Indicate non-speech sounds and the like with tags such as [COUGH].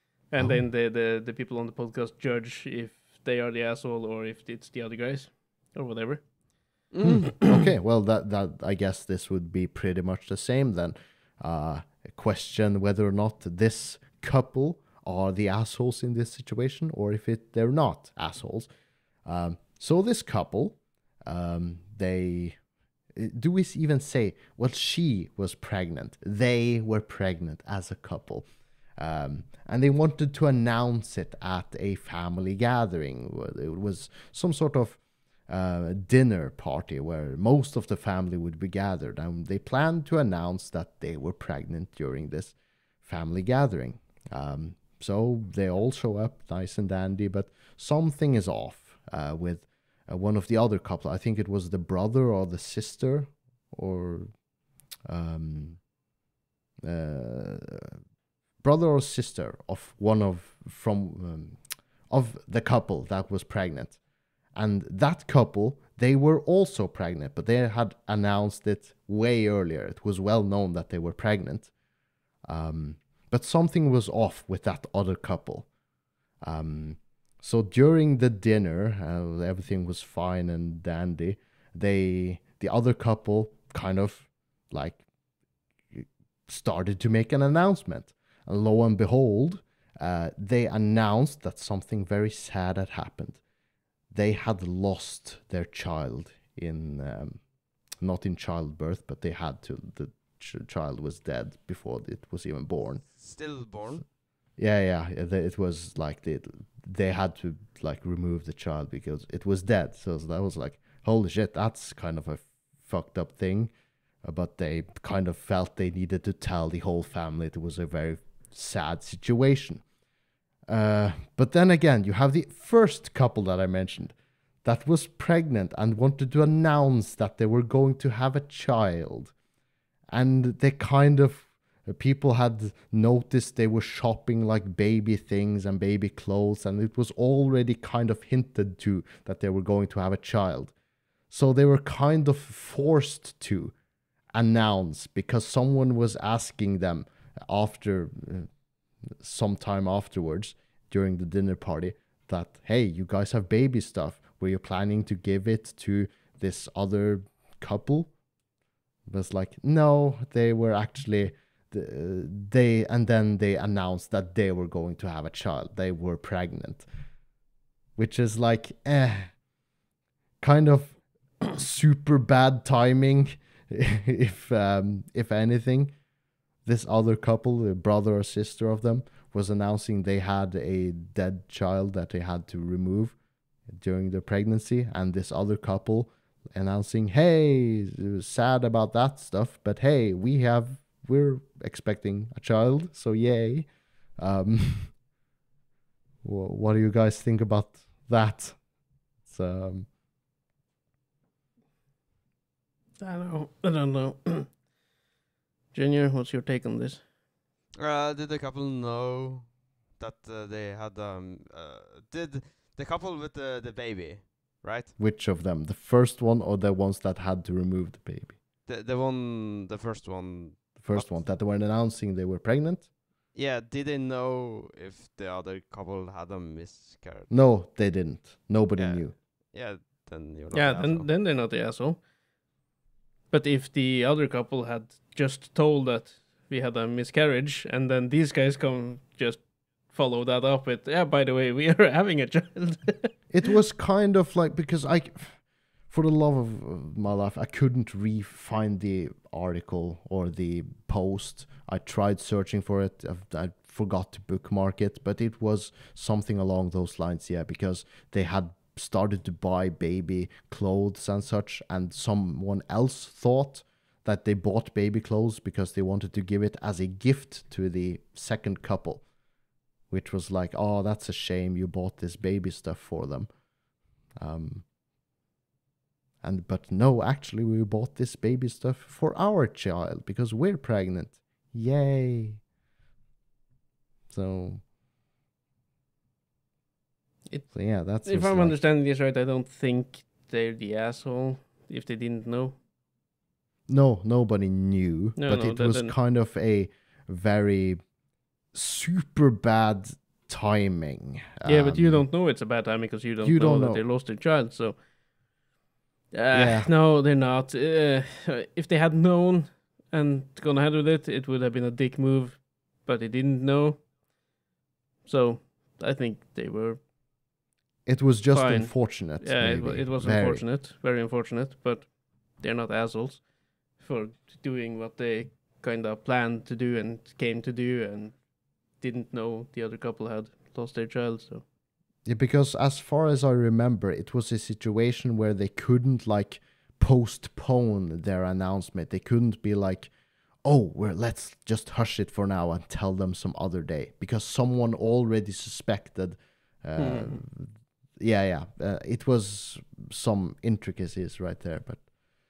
and Oh. then the, the the people on the podcast judge if they are the asshole or if it's the other guys or whatever. Mm. okay, well that that I guess this would be pretty much the same then. Uh, question whether or not this couple are the assholes in this situation, or if it they're not assholes. Um, so this couple, um, they do we even say well she was pregnant they were pregnant as a couple um, and they wanted to announce it at a family gathering it was some sort of uh, dinner party where most of the family would be gathered and they planned to announce that they were pregnant during this family gathering um, so they all show up nice and dandy but something is off uh, with uh, one of the other couple. I think it was the brother or the sister or um, uh, brother or sister of one of from um, of the couple that was pregnant, and that couple they were also pregnant, but they had announced it way earlier. It was well known that they were pregnant, um, but something was off with that other couple. Um, so during the dinner, uh, everything was fine and dandy. They, the other couple, kind of like started to make an announcement. And lo and behold, uh, they announced that something very sad had happened. They had lost their child in, um, not in childbirth, but they had to. The ch- child was dead before it was even born. Stillborn. Yeah, yeah. yeah, It was like they they had to like remove the child because it was dead. So that was like, holy shit, that's kind of a fucked up thing. Uh, But they kind of felt they needed to tell the whole family it was a very sad situation. Uh, but then again, you have the first couple that I mentioned that was pregnant and wanted to announce that they were going to have a child. And they kind of uh, people had noticed they were shopping like baby things and baby clothes and it was already kind of hinted to that they were going to have a child so they were kind of forced to announce because someone was asking them after uh, some time afterwards during the dinner party that hey you guys have baby stuff were you planning to give it to this other couple was like no, they were actually the- they and then they announced that they were going to have a child. They were pregnant, which is like eh, kind of [CLEARS THROAT] super bad timing, [LAUGHS] if um, if anything. This other couple, the brother or sister of them, was announcing they had a dead child that they had to remove during their pregnancy, and this other couple announcing, "Hey, it was sad about that stuff, but hey, we have we're expecting a child, so yay." Um, [LAUGHS] what do you guys think about that? It's, um, I don't. I don't know. [CLEARS THROAT] Junior, what's your take on this? Uh, did the couple know that uh, they had um uh, did the couple with the the baby right which of them, the first one or the ones that had to remove the baby? the the one the first one The first one that were announcing they were pregnant. yeah did they know if the other couple had a miscarriage No, they didn't. Nobody Yeah. knew. yeah then you're not yeah, the then asshole. then they're not the asshole. But if the other couple had just told that we had a miscarriage, and then these guys come just follow that up with, yeah, by the way, we [LAUGHS] are having a child. [LAUGHS] it was kind of like because I, for the love of my life, I couldn't re-find the article or the post. I tried searching for it. I, I forgot to bookmark it, but it was something along those lines. Yeah, because they had started to buy baby clothes and such, and someone else thought that they bought baby clothes because they wanted to give it as a gift to the second couple which was like, oh, that's a shame you bought this baby stuff for them. Um, and but no, actually, we bought this baby stuff for our child because we're pregnant. Yay! So, It- so yeah, that's if I'm like- understanding this right, I don't think they're the asshole if they didn't know. No, nobody knew, No, but no, it was didn't- kind of a very super bad timing. yeah, but you Um, don't know it's a bad timing because you don't you know don't that know. they lost their child. So, uh, Yeah. no, they're not. Uh, if they had known and gone ahead with it, it would have been a dick move, but they didn't know. So, I think they were. It was just Fine. unfortunate. Yeah, it, wa- maybe. it was Very. unfortunate, very unfortunate, but they're not assholes for doing what they kind of planned to do and came to do and didn't know the other couple had lost their child. So. Yeah, because as far as I remember, it was a situation where they couldn't like postpone their announcement. They couldn't be like, "Oh, well, let's just hush it for now and tell them some other day," because someone already suspected. Uh, Hmm. Yeah, yeah, uh, it was some intricacies right there, but